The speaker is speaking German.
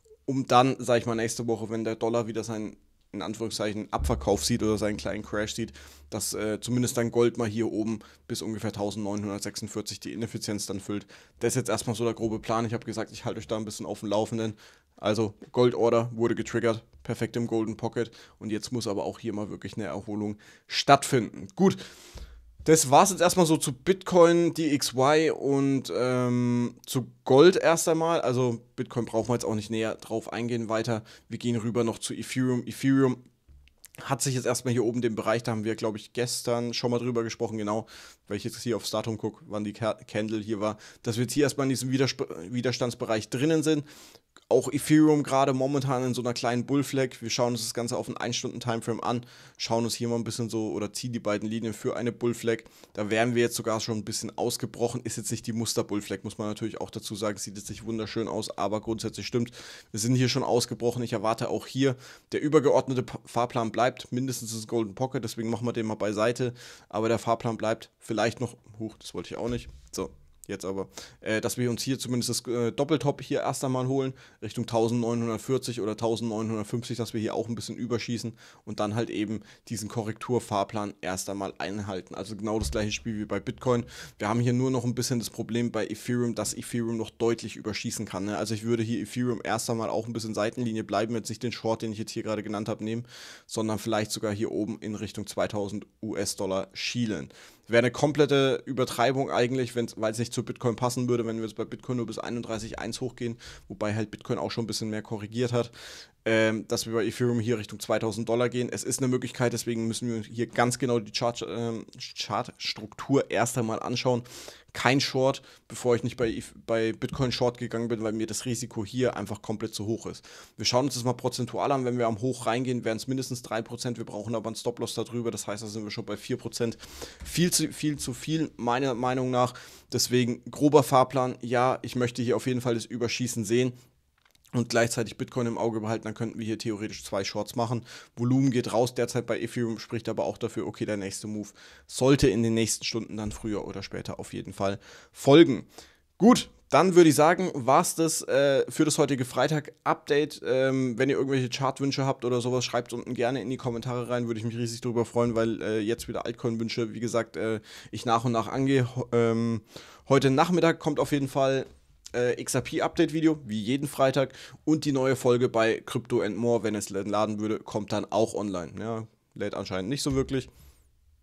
um dann, sage ich mal, nächste Woche, wenn der Dollar wieder seinen in Anführungszeichen Abverkauf sieht oder seinen kleinen Crash sieht, dass äh, zumindest dann Gold mal hier oben bis ungefähr 1946 die Ineffizienz dann füllt. Das ist jetzt erstmal so der grobe Plan. Ich habe gesagt, ich halte euch da ein bisschen auf dem Laufenden. Also Gold Order wurde getriggert, perfekt im Golden Pocket und jetzt muss aber auch hier mal wirklich eine Erholung stattfinden. Gut, das war es jetzt erstmal so zu Bitcoin, DXY und ähm, zu Gold erst einmal. Also Bitcoin brauchen wir jetzt auch nicht näher drauf eingehen weiter. Wir gehen rüber noch zu Ethereum. Ethereum hat sich jetzt erstmal hier oben den Bereich, da haben wir, glaube ich, gestern schon mal drüber gesprochen, genau, weil ich jetzt hier auf Startum gucke, wann die Candle hier war, dass wir jetzt hier erstmal in diesem Widerstandsbereich drinnen sind auch Ethereum gerade momentan in so einer kleinen Bullflag. Wir schauen uns das Ganze auf einen 1-Stunden-Timeframe an, schauen uns hier mal ein bisschen so oder ziehen die beiden Linien für eine Bullflag. Da wären wir jetzt sogar schon ein bisschen ausgebrochen. Ist jetzt nicht die Muster-Bullflag, muss man natürlich auch dazu sagen. Sieht jetzt nicht wunderschön aus, aber grundsätzlich stimmt. Wir sind hier schon ausgebrochen. Ich erwarte auch hier, der übergeordnete Fahrplan bleibt mindestens das Golden Pocket, deswegen machen wir den mal beiseite. Aber der Fahrplan bleibt vielleicht noch, hoch, das wollte ich auch nicht. So, jetzt aber, äh, dass wir uns hier zumindest das äh, Doppeltop hier erst einmal holen, Richtung 1940 oder 1950, dass wir hier auch ein bisschen überschießen und dann halt eben diesen Korrekturfahrplan erst einmal einhalten. Also genau das gleiche Spiel wie bei Bitcoin. Wir haben hier nur noch ein bisschen das Problem bei Ethereum, dass Ethereum noch deutlich überschießen kann. Ne? Also ich würde hier Ethereum erst einmal auch ein bisschen Seitenlinie bleiben, jetzt nicht den Short, den ich jetzt hier gerade genannt habe, nehmen, sondern vielleicht sogar hier oben in Richtung 2000 US-Dollar schielen. Wäre eine komplette Übertreibung eigentlich, weil es nicht zu Bitcoin passen würde, wenn wir jetzt bei Bitcoin nur bis 31,1 hochgehen, wobei halt Bitcoin auch schon ein bisschen mehr korrigiert hat, ähm, dass wir bei Ethereum hier Richtung 2000 Dollar gehen. Es ist eine Möglichkeit, deswegen müssen wir hier ganz genau die Chart, äh, Chartstruktur erst einmal anschauen kein Short, bevor ich nicht bei, bei Bitcoin Short gegangen bin, weil mir das Risiko hier einfach komplett zu hoch ist. Wir schauen uns das mal prozentual an. Wenn wir am Hoch reingehen, wären es mindestens 3%. Wir brauchen aber einen Stop-Loss darüber. Das heißt, da sind wir schon bei 4%. Viel zu viel, zu viel meiner Meinung nach. Deswegen grober Fahrplan. Ja, ich möchte hier auf jeden Fall das Überschießen sehen und gleichzeitig Bitcoin im Auge behalten, dann könnten wir hier theoretisch zwei Shorts machen. Volumen geht raus derzeit bei Ethereum, spricht aber auch dafür, okay, der nächste Move sollte in den nächsten Stunden dann früher oder später auf jeden Fall folgen. Gut, dann würde ich sagen, war es das äh, für das heutige Freitag-Update. Ähm, wenn ihr irgendwelche Chartwünsche habt oder sowas, schreibt unten gerne in die Kommentare rein. Würde ich mich riesig darüber freuen, weil äh, jetzt wieder Altcoin-Wünsche, wie gesagt, äh, ich nach und nach angehe. Ähm, heute Nachmittag kommt auf jeden Fall äh, XRP-Update-Video, wie jeden Freitag. Und die neue Folge bei Crypto and More, wenn es laden würde, kommt dann auch online. Ja, lädt anscheinend nicht so wirklich.